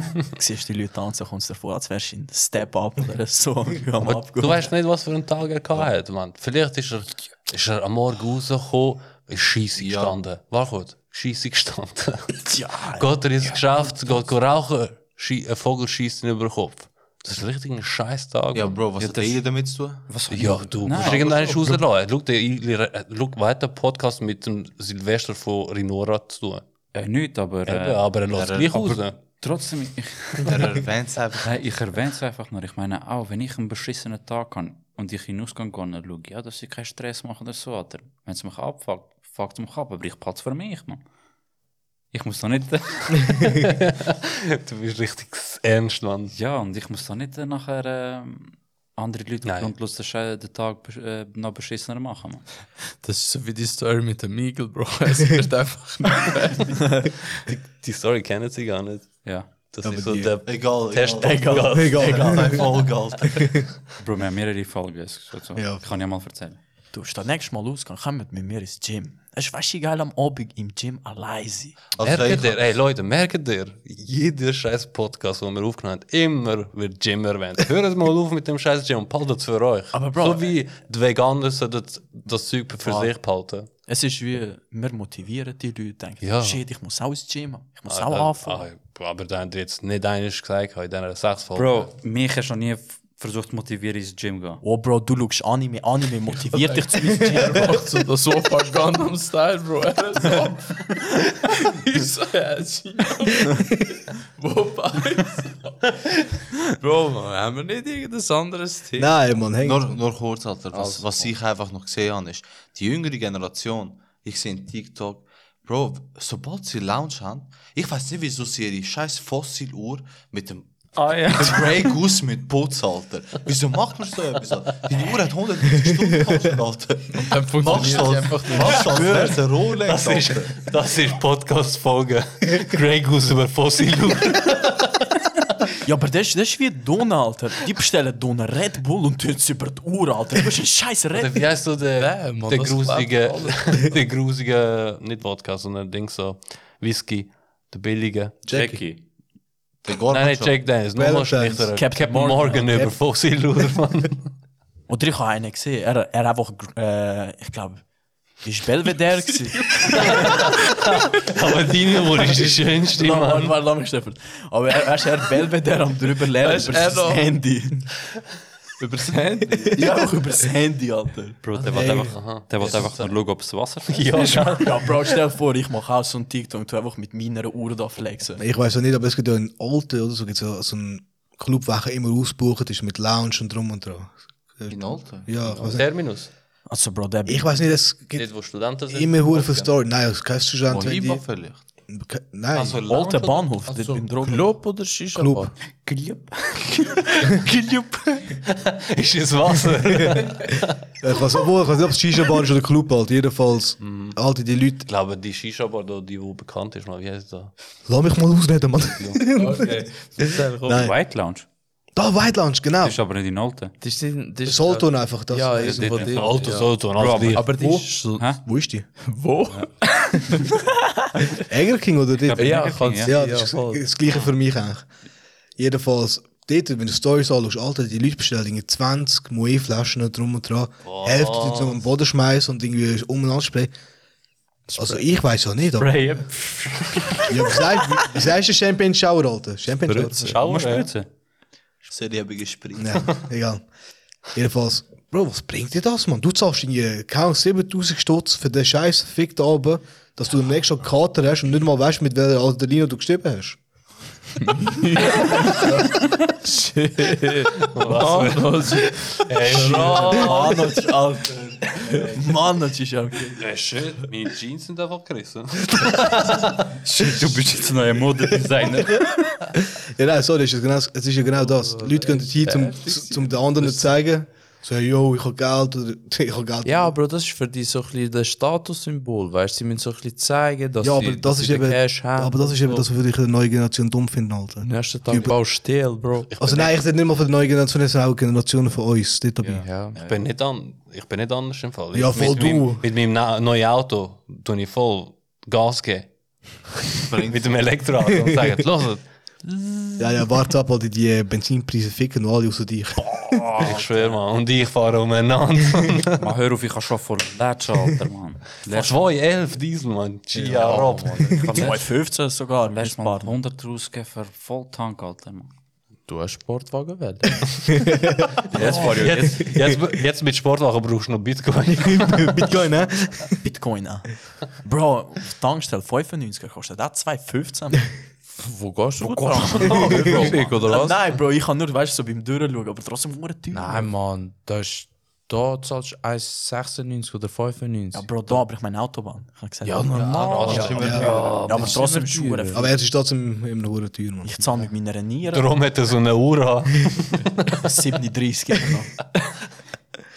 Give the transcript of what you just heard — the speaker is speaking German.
Siehst die Leute tanzen, kommst du davor, als wärst du in Step-Up oder so. am Aber Abgehen. du weißt nicht, was für einen Tag er gehabt hat, Mann. Vielleicht ist er, ist er am Morgen rausgekommen, ist scheisse gestanden. War gut, scheisse gestanden. ja, geht er ins Geschäft, geht go rauchen, schie- ein Vogel schießt ihn über den Kopf. Das ist richtig ein scheiß Tag. Ja, Bro, was hat der Ehe damit zu tun? Was Ja, du Nein. musst irgendwann rauslassen. Schau dir äh, schau, was hat der Podcast mit dem Silvester von Rinora zu tun. Ja, nicht, aber Eben, äh, aber er lässt äh, gleich raus. aber- trotzdem, ich, Der erwähnt es einfach. Nein, ich erwähne es einfach nur. Ich meine, auch wenn ich einen beschissenen Tag habe und ich hinausgehe und dann schaue, ja, dass sie keinen Stress machen oder so, Alter. Wenn es mich abfuckt, fuckt es mich ab, aber ich Platz für mich, Mann. Ich muss da nicht... Du bist richtig ernst, Mann. Ja, und ich muss da nicht äh, nachher ähm, andere Leute Nein. aufgrund loser Scheiße den Tag besch- äh, noch beschissener machen. Mann. Das ist so wie die Story mit dem Eagle, Bro. Es wird einfach Die Story kennen sie gar nicht. Ja. Das Aber ist so die- der Egal, Test. egal. Egal, nein, voll egal. Bro, wir haben mehrere Folgen. So, so. Ja. Ich kann ja mal erzählen. Du, statt nächstes Mal ausgehen, kommt mit mir ins Gym. Es ist weißt du, geil am Abend im Gym allein sein. Also, merkt ihr, ich- ey Leute, merkt ihr, jeder scheiß Podcast, den wir aufgenommen haben, immer wird Jim erwähnt. Hört mal auf mit dem scheiß Jim und behaltet es für euch. Aber Bro, so wie die Veganer sollten das Zeug für Fuck. sich behalten. Es ist wie, wir motivieren die Leute, denken, Ja. shit, ich muss auch ins Gym, ich muss Äh, auch anfangen. äh, aber da habt ihr jetzt nicht eines gesagt in dieser sechs Folgen. Bro, mich hast du noch nie f- versucht zu motivieren, ins Gym zu gehen. Oh, Bro, du schaust Anime, Anime motiviert dich zu ins Gym. Bro. so das Sofa Gundam Style, Bro. Er ist so. Ich so, ja, China. Wobei. so. Bro, man, haben wir nicht irgendein anderes Thema? Nein, man, hängt. Nur, nur kurz, Alter. Was, was ich einfach noch gesehen habe, ist, die jüngere Generation, ich sehe in TikTok, Bro, sobald sie Lounge haben, ich weiß nicht, wieso sie ihre scheiß Fossil-Uhr mit dem Ah ja. mit dem Grey Goose mit Putz, Alter. Wieso macht man so etwas? Alter? Die Uhr hat 150 Stunden gekostet, Alter. Dann Machst du einfach nicht. Machst du als wär's ein Rolex, das ist, Alter. das ist Podcast-Folge. Grey Goose über Fossil. Ja, aber das, das ist wie Dona, Alter. Die bestellen Dona Red Bull und tun es über die Uhr, Alter. Du bist ein scheiß Red Oder wie heißt du der, Damn, Mann, der das grusige, der grusige, nicht Wodka, sondern Ding so, Whisky, der billige. Jackie. Der Nein, nicht Gorbatschow. Jack Daniels, nochmal Valentine's. schlechter. Captain, Captain Morgan, Morgan, über Cap- Fossil, oder, Mann. Oder ich habe einen gesehen, er, er einfach, äh, ich glaube, ist Belvedere gewesen. Aber deine Uhr ist die schönste, Lass mal, Mann. mal, lass mich Stefan. Aber er, er ist er Belvedere am drüber lernen Weißt du, über er das noch- Handy. Über das Handy. ja, auch über das Handy, Alter. Bro, der wollte einfach, der wollte einfach nur schauen, ob es Wasser fließt. Ja, ja, Bro, stell dir vor, ich mache auch so einen TikTok und tu einfach mit meiner Uhr da flexen. Ich weiß auch nicht, aber es gibt ja einen alten oder so, gibt so, so einen Club, welcher immer ausgebucht ist mit Lounge und drum und dran. In Alter. Ja, ich weiß nicht. Terminus. Also, Bro, der Ich weiß nicht, es Dort, gibt wo Studenten sind. immer hure für Story. Nein, es ist kein Student, wenn Mohiba die. vielleicht. Ke- Nein. Also, alte Bahnhof, dort beim Drogen. Club oder Shisha? Club. Bar? Ist es Wasser? ich weiß obwohl, ich weiß nicht, ob es Shisha Bar dus ist oder Club halt. Jedenfalls, Mm. alte die Leute. ich glaube, die Shisha-Bar, da, die wo bekannt ist, mal, wie heißt das? Lass mich mal ausreden, Mann. Okay. Nein. White Lounge. Dus Da, White Lounge, genau. nou Das ist aber nicht in Alten. Das ist, nicht- das ist Solton einfach. Das. Ja, ist, irgendwo dort. Altes ja. Auto, also und alles gleich. Aber die ist so. Hä? wo ist die? Wo? Eger King oder dort? Ja, Ja, Burger kannst King, du- Ja, dus das ist voll. das Gleiche für mich eigentlich. Jedenfalls, dort, wenn du Stories anschaust, Alter, dus die Leute bestellen irgendwie 20 Moe-Flaschen drum und dran, Hälfte die zum am Boden schmeißen und irgendwie umeinander sprayen. Also ich weiß ja nicht, aber... Hey, Ja, wie sagst- wie sagst du Champagne Shower, Alter? Champagne Shower? Schau mal spritzen. Serie habe ich gespritzt. Nein, egal. Jedenfalls, Bro, was bringt dir das, Mann? Du zahlst irgendwie kaum 7000 Stutz für den scheiß Fick da oben, dass du am nächsten Tag Kater hast und nicht mal weißt, mit welcher Adrenalin du gestorben hast. Was? Ey, Mann, das ist- Alter. Mann, das ist ja okay. Ja, schön. Meine Jeans sind einfach gerissen. Du bist jetzt ein neuer Modedesigner. Oh, Ja, nein, sorry, es ist, genau, es ist ja genau das. Die Leute gehen dorthin, um, zum den anderen zu zeigen, So, hey, yo, ich hab Geld oder ich hab Geld. Ja, Bro, das ist für die so ein bisschen das Statussymbol, weißt du? Sie müssen so ein bisschen zeigen, dass Ja, aber sie, das dass ist sie den eben, Cash haben. aber das ist eben das, was ich der neue Generation dumm finde, Alter. Am nächsten Tag baust du still, Bro. Also nein, ich rede nicht mal von der neuen Generation, es sind auch Generationen von uns dort dabei. Ja. Ich bin nicht, an, ich bin nicht anders im Fall. Ja, Ich- voll mit, du. meinem- Mit meinem na- neuen Auto tue ich voll Gas geben. mit dem Elektroauto und sagen, los, Ja, ja, warte ab, weil die, die äh, Benzinpreise ficken und alle außer dich. ich schwöre mal. Und ich fahre umeinander. Man, hör auf, ich kann schon voll Lätschen, Alter, Mann. Letztes 211 Diesel, man. Gia Rob. ich hab letztes- 215 sogar. letztes Letztes Mal Mal. 100 rausgegeben für Volltank, Alter, Mann. Du hast Sportwagen wählen. Jetzt, jetzt, jetzt, jetzt mit Sportwagen brauchst du noch Bitcoin. Bitcoin, ne? Bitcoin an. Bro, auf der Tankstelle 95 kostet das 2,15. Wo gehst du? Bro, oder was? Nein, Bro, ich kann nur, weißt du, so beim Dürren schauen, aber trotzdem nur teuer. Nein, Mann, das ist, da zahlst du 1,96 oder 95. Ja, Bro, da, aber ich meine Autobahn. Ich habe gesagt, Ja, normal. Ah, Das ist immer Ja, aber trotzdem ist es immer verdammt viel. Aber er ist trotzdem immer noch verdammt teuer, Mann. Ich zahle mit meiner Niere Darum hat er so eine Uhr an. 37 immer noch.